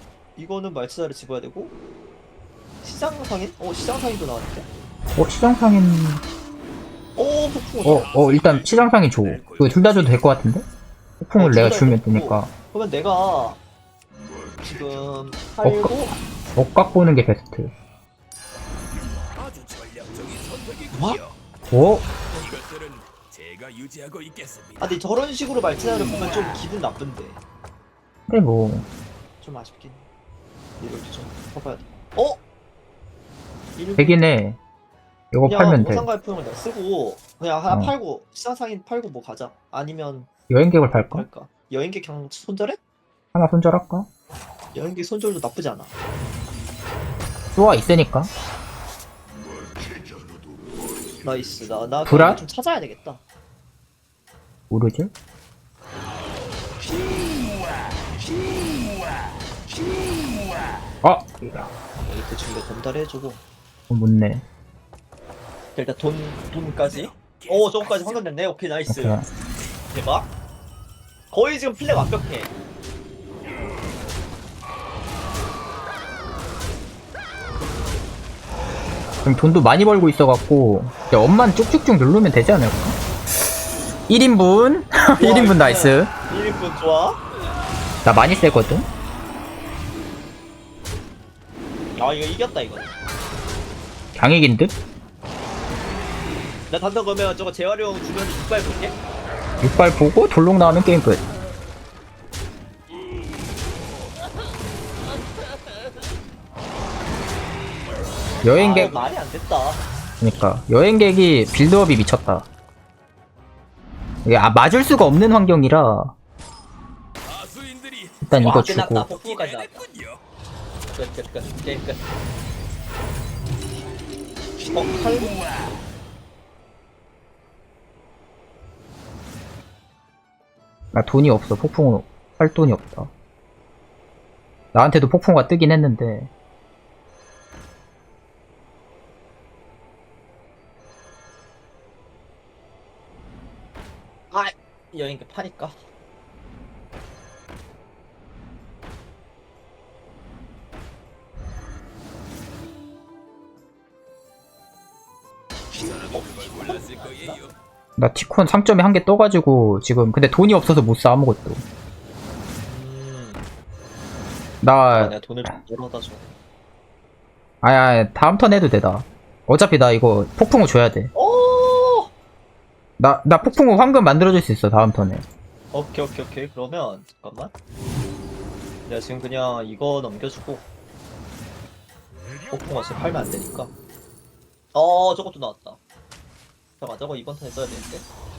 이거는 말투자를 집어야 되고 시장 상인? 어 시장 상인도 나왔는데? 어 시장상인 오 폭풍 어 어 일단 시장상인 줘 그거 둘 다 줘도 될 것 같은데? 폭풍을 어, 내가 둘다 주면 있고. 되니까 그러면 내가 지금 팔고 억각 보는 게 베스트 아주 전략적인 선택이군요. 오? 이것들은 제가 유지하고 있겠습니다. 아 근데 저런 식으로 말투자를 보면 좀 기분 나쁜데 근데 뭐 좀 아쉽긴 해 이걸 좀 해봐야 돼 어? 되긴 해 이거 그냥 팔면 돼 보상갈품을 내가 쓰고 그냥 하나 어. 팔고 시장 상인 팔고 뭐 가자 아니면 여행객을 팔까? 할까 여행객 그냥 손절해? 하나 손절할까? 여행객 손절도 나쁘지 않아 좋아 있으니까 나이스 나나 브라? 좀 찾아야 되겠다 모르지? 아! 여기 대충 내 전달해주고 못내. 일단 돈 돈까지? 오 저거까지 환전됐네. 오케이 나이스. 오케이. 대박. 거의 지금 플레이 완벽해. 그럼 돈도 많이 벌고 있어갖고 이제 엄만 쭉쭉쭉 누르면 되지 않을까? 1인분? 1인분 나이스. 1인분 좋아. 나 많이 세거든? 아 이거 이겼다 이거 강익인 듯? 나 단단 그러면 저거 재활용 주면 이빨 볼게. 육발 보고 돌록 나오면 게임 끝 여행객 아, 말이 안 됐다. 그러니까. 여행객이 빌드업이 미쳤다. 이게 아, 맞을 수가 없는 환경이라 일단 이거 와, 주고 끝났다. 폭풍까지 나왔다. 해냈군요. 끝끝끝. 게임 끝 어? 칼? 나 돈이 없어 폭풍 살 돈이 없다. 나한테도 폭풍가 뜨긴 했는데 아 여행객 파니까 나 티콘 상점에 한 개 떠가지고 지금 근데 돈이 없어서 못 사 아무것도. 음 아, 나 내가 돈을 좀 벌어다 줘 아야 다음 턴 해도 되다. 어차피 나 이거 폭풍을 줘야 돼. 오! 나나 폭풍을 황금 만들어줄 수 있어 다음 턴에. 오케이 오케이 오케이 그러면 잠깐만 내가 지금 그냥 이거 넘겨주고 폭풍 지금 팔면 안 되니까 어 저것도 나왔다 잠깐 저거 이번 턴에 써야 되는데